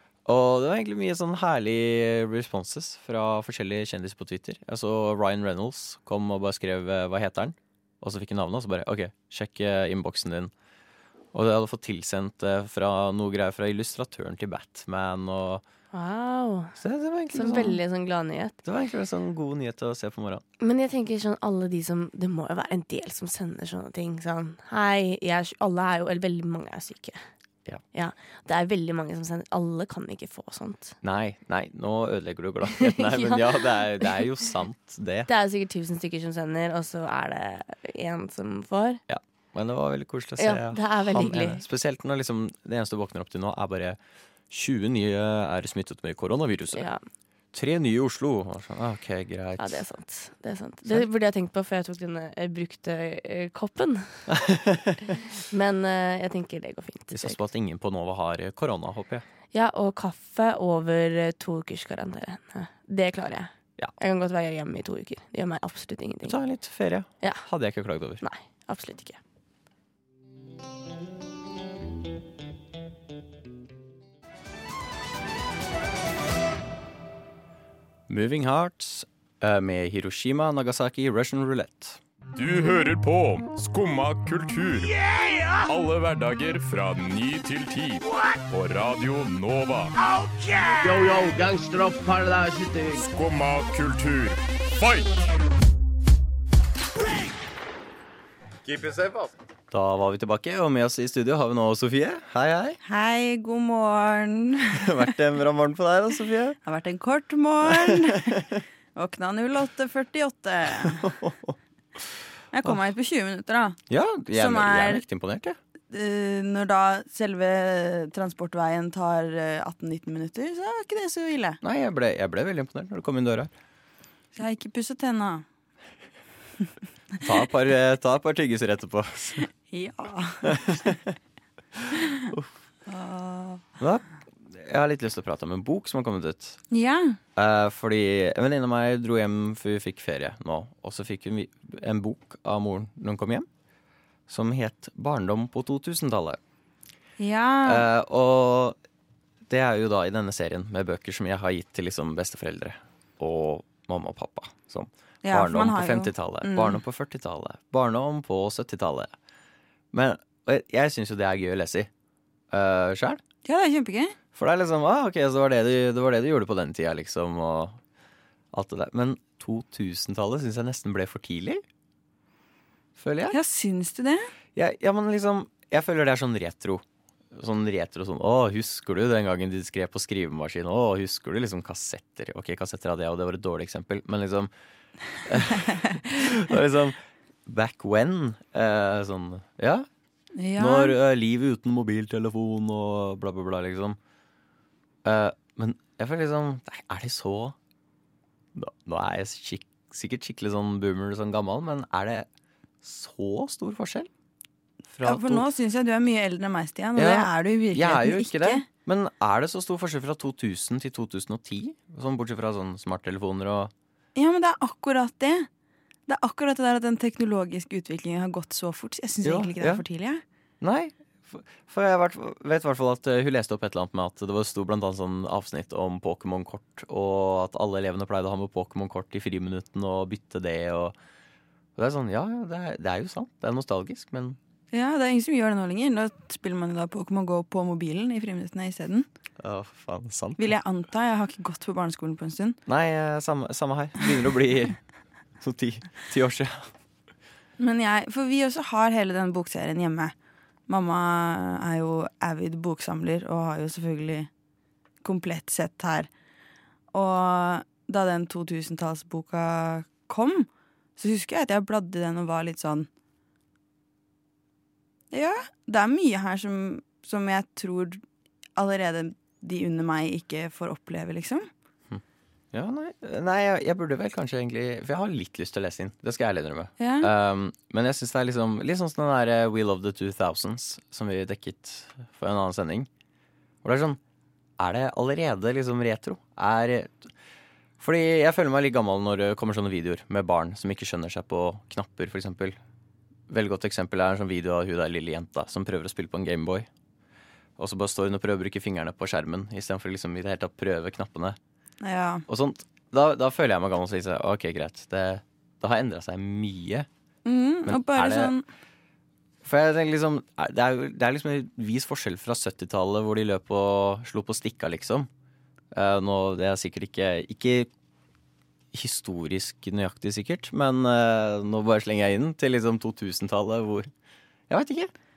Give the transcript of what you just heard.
Og det var egentlig mye sånn herlig responses fra forskjellige kjendiser på Twitter. Jeg så Ryan Reynolds kom og bare skrev eh, 'hva heter han?' Og så fikk jeg navnet, og så bare 'ok, sjekk eh, innboksen din'. Og det hadde fått tilsendt eh, fra noe greier fra illustratøren til Batman og Wow. Så det, det var Så sånn, veldig sånn gladnyhet. det var egentlig en sånn god nyhet å se på morgenen. Men jeg tenker sånn alle de som Det må jo være en del som sender sånne ting. Sånn Hei, er, alle er jo Eller veldig mange er syke. Ja. Det er veldig mange som sender Alle kan ikke få sånt. Nei, nei, nå ødelegger du gladheten her, men ja, det er, det er jo sant, det. Det er sikkert tusen stykker som sender, og så er det én som får. Ja, Men det var veldig koselig å se. Ja, det er veldig han hyggelig. Spesielt når liksom, det eneste du våkner opp til nå, er bare 20 nye er smittet med koronaviruset. Ja, Tre nye i Oslo. Sånn, OK, greit. ja det er sant. Det er sant. Det burde jeg tenkt på før jeg tok denne eh, brukte eh, koppen. Men eh, jeg tenker det går fint. Vi satser på at ingen på Nova har korona, håper jeg. Ja, og kaffe over to ukers karantene. Det klarer jeg. Ja. Jeg kan godt være hjemme i to uker. Det gjør meg absolutt ingenting. Ta litt ferie. Ja. Hadde jeg ikke klagd over. Nei, absolutt ikke. Moving Hearts eh, med Hiroshima Nagasaki Russian Roulette. Du hører på Skumma kultur. Alle hverdager fra ny til ti. På Radio Nova. Yo, yo, gangsteropp, paradise, Skumma kultur, fight! Da var vi tilbake, og med oss i studio har vi nå Sofie. Hei, hei. Hei, god morgen. Det har vært en bra morgen på deg da, Sofie. Det har vært en kort morgen. Våkna 08.48. Jeg kom meg ut på 20 minutter, da. Ja, jeg, er, jeg er- er imponert, jeg. Eh, Når da selve transportveien tar eh, 18-19 minutter, så er ikke det så ille. Nei, jeg ble, jeg ble veldig imponert når du kom inn døra. Så jeg har ikke pusset tenna. Ta et par, eh, ta et par tyggiser etterpå. Ja. Da, jeg har litt lyst til å prate om en bok som har kommet ut. ja. Eh, fordi en venninne av meg dro hjem før vi fikk ferie nå. Og så fikk hun en bok av moren når hun kom hjem, som het 'Barndom på 2000-tallet'. Ja. Eh, og det er jo da i denne serien med bøker som jeg har gitt til liksom besteforeldre og mamma og pappa. Som Ja, barndom på har jo- 50-tallet, Mm. barndom på 40-tallet, barndom på 70-tallet. Men jeg, jeg syns jo det er gøy å lese i uh, Sjæl. ja, det er kjempegøy. For det er liksom ah, OK, så var det, du, det var det du gjorde på den tida, liksom, og alt det der. Men 2000-tallet syns jeg nesten ble for tidlig. Føler jeg. Ja, syns du det? Ja, ja, men liksom Jeg føler det er sånn retro. Sånn retro sånn Å, husker du den gangen de skrev på skrivemaskin? Å, husker du liksom kassetter? Ok, kassetter hadde jeg, og det var et dårlig eksempel, men liksom Det var liksom Back when. Eh, sånn Ja. Ja. Når eh, livet uten mobiltelefon og bla, bla, bla, liksom. Eh, men jeg føler liksom nei, Er det så Nå, nå er jeg skik sikkert skikkelig sånn boomer, sånn gammel, men er det så stor forskjell? Fra ja, for nå syns jeg du er mye eldre enn meg, Stian. Og Ja, det er du i Jeg er jo virkeligheten ikke det. Men er det så stor forskjell fra 2000 til 2010? Sånn Bortsett fra sånn smarttelefoner og Ja, men det er akkurat det. Det er akkurat det der at den teknologiske utviklingen har gått så fort. Jeg syns egentlig ikke det ja. er for tidlig. Nei. For, for jeg vet, i hvert fall at eh, hun leste opp et eller annet med at det var sto blant annet sånn avsnitt om Pokémon-kort, og at alle elevene pleide å ha med Pokémon-kort i friminuttene og bytte det og og Det er sånn, ja, ja, det er, det er jo sant. Det er nostalgisk, men Ja, det er ingen som gjør det nå lenger. Nå spiller man jo da Pokémon Go på mobilen i friminuttene isteden. Å, faen, sant. Vil jeg anta. Jeg har ikke gått på barneskolen på en stund. Nei, eh, samme, samme her. Begynner å bli så ti, ti år siden. Men jeg, for vi også har hele den bokserien hjemme. Mamma er jo avid boksamler og har jo selvfølgelig komplett sett her. Og da den 2000-tallsboka kom, så husker jeg at jeg bladde den og var litt sånn Ja, det er mye her som, som jeg tror allerede de under meg ikke får oppleve, liksom. Ja, nei, nei jeg, jeg burde vel kanskje egentlig For jeg har litt lyst til å lese inn. Det skal jeg ærlig innrømme. Ja. Um, men jeg syns det er liksom, litt sånn som den der eh, We Love the 2000s som vi dekket for en annen sending. Hvor det er sånn Er det allerede liksom retro? Er Fordi jeg føler meg litt gammel når det kommer sånne videoer med barn som ikke skjønner seg på knapper, f.eks. Veldig godt eksempel er en sånn video av hun der lille jenta som prøver å spille på en Gameboy. Og så bare står hun og prøver å bruke fingrene på skjermen istedenfor liksom i det hele tatt prøve knappene. ja. Og sånt. Da, da føler jeg meg gammel og sier ok, greit. Det, det har endra seg mye. Mm, Men og bare er det- sånn For jeg tenker liksom Det er, det er liksom en vis forskjell fra 70-tallet, hvor de løp og slo på stikka, liksom. Uh, nå, det er sikkert ikke Ikke historisk nøyaktig, sikkert, men uh, nå bare slenger jeg inn til liksom 2000-tallet, hvor Jeg veit ikke.